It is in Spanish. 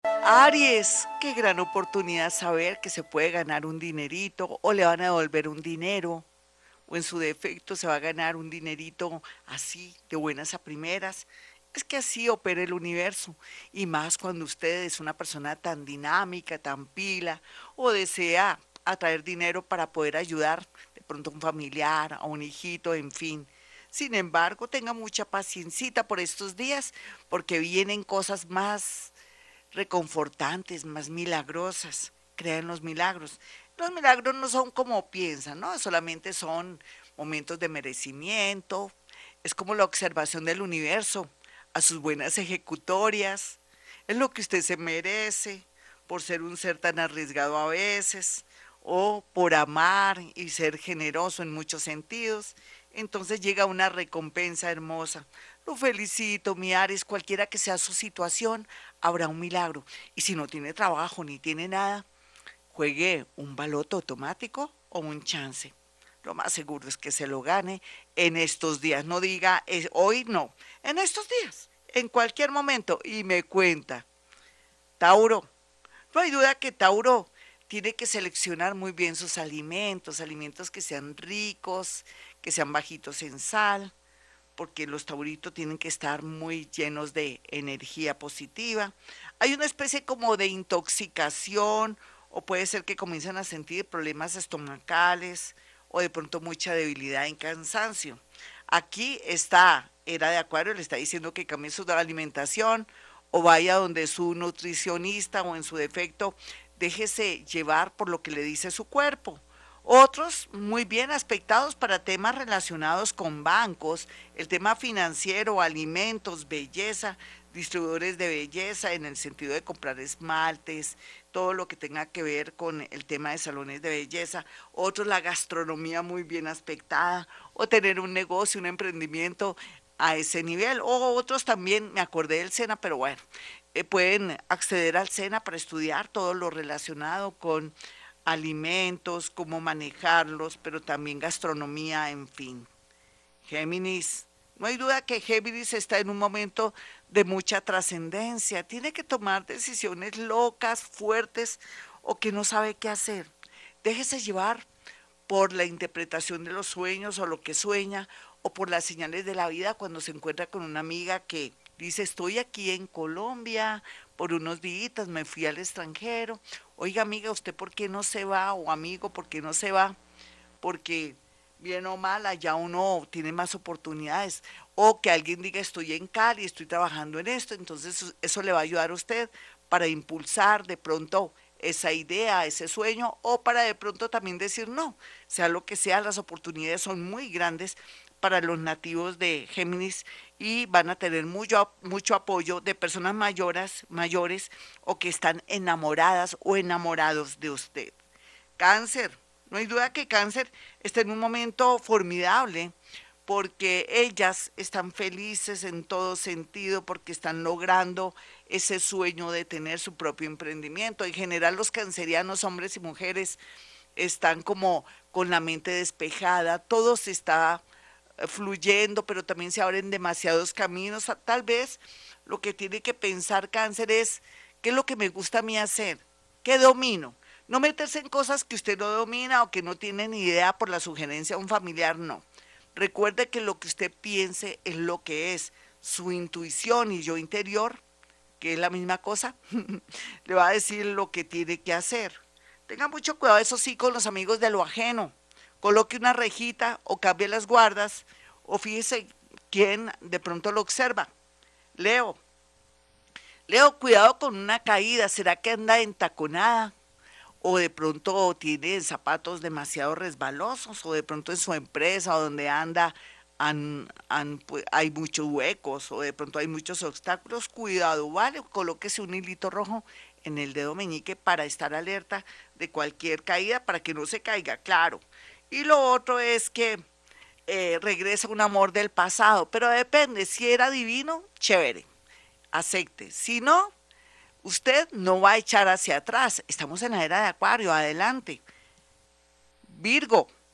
Aries, qué gran oportunidad saber que se puede ganar un dinerito o le van a devolver un dinero o en su defecto se va a ganar un dinerito así de buenas a primeras. Es que así opera el universo y más cuando usted es una persona tan dinámica, tan pila o desea atraer dinero para poder ayudar de pronto a un familiar, a un hijito, en fin. Sin embargo, tenga mucha paciencia por estos días porque vienen cosas más reconfortantes, más milagrosas. Crean los milagros. Los milagros no son como piensan, ¿no? Solamente son momentos de merecimiento. Es como la observación del universo a sus buenas ejecutorias. Es lo que usted se merece por ser un ser tan arriesgado a veces o por amar y ser generoso en muchos sentidos, entonces llega una recompensa hermosa. Lo felicito, mi Ares, cualquiera que sea su situación, habrá un milagro. Y si no tiene trabajo ni tiene nada, juegue un baloto automático o un chance. Lo más seguro es que se lo gane en estos días. No diga hoy no, en estos días, en cualquier momento. Y me cuenta. Tauro, no hay duda que Tauro tiene que seleccionar muy bien sus alimentos, alimentos que sean ricos, que sean bajitos en sal, porque los tauritos tienen que estar muy llenos de energía positiva. Hay una especie como de intoxicación o puede ser que comiencen a sentir problemas estomacales o de pronto mucha debilidad y cansancio. Aquí está, era de acuario, le está diciendo que cambie su alimentación o vaya donde su nutricionista o en su defecto déjese llevar por lo que le dice su cuerpo. Otros muy bien aspectados para temas relacionados con bancos, el tema financiero, alimentos, belleza, distribuidores de belleza en el sentido de comprar esmaltes, todo lo que tenga que ver con el tema de salones de belleza. Otros la gastronomía muy bien aspectada o tener un negocio, un emprendimiento a ese nivel. O otros también, me acordé del SENA, pero bueno, eh, pueden acceder al SENA para estudiar todo lo relacionado con alimentos, cómo manejarlos, pero también gastronomía, en fin. Géminis, no hay duda que Géminis está en un momento de mucha trascendencia, tiene que tomar decisiones locas, fuertes o que no sabe qué hacer. Déjese llevar por la interpretación de los sueños o lo que sueña o por las señales de la vida cuando se encuentra con una amiga que Dice, estoy aquí en Colombia por unos días, me fui al extranjero. Oiga, amiga, ¿usted por qué no se va? O amigo, ¿por qué no se va? Porque bien o mal, allá uno tiene más oportunidades. O que alguien diga, estoy en Cali, estoy trabajando en esto, entonces eso le va a ayudar a usted para impulsar de pronto esa idea, ese sueño, o para de pronto también decir no, sea lo que sea, las oportunidades son muy grandes para los nativos de Géminis y van a tener mucho, mucho apoyo de personas mayores, mayores o que están enamoradas o enamorados de usted. Cáncer, no hay duda que cáncer está en un momento formidable porque ellas están felices en todo sentido, porque están logrando ese sueño de tener su propio emprendimiento. En general los cancerianos, hombres y mujeres, están como con la mente despejada, todo se está fluyendo, pero también se abren demasiados caminos. Tal vez lo que tiene que pensar cáncer es, ¿qué es lo que me gusta a mí hacer? ¿Qué domino? No meterse en cosas que usted no domina o que no tiene ni idea por la sugerencia de un familiar, no. Recuerde que lo que usted piense es lo que es. Su intuición y yo interior, que es la misma cosa, le va a decir lo que tiene que hacer. Tenga mucho cuidado, eso sí, con los amigos de lo ajeno coloque una rejita o cambie las guardas o fíjese quién de pronto lo observa. Leo. Leo, cuidado con una caída. ¿Será que anda entaconada? O de pronto tiene zapatos demasiado resbalosos, o de pronto en su empresa donde anda pues, hay muchos huecos, o de pronto hay muchos obstáculos. Cuidado, ¿vale? Colóquese un hilito rojo en el dedo meñique para estar alerta de cualquier caída, para que no se caiga, claro. Y lo otro es que eh, regresa un amor del pasado, pero depende, si era divino, chévere, acepte. Si no, usted no va a echar hacia atrás. Estamos en la era de Acuario, adelante. Virgo,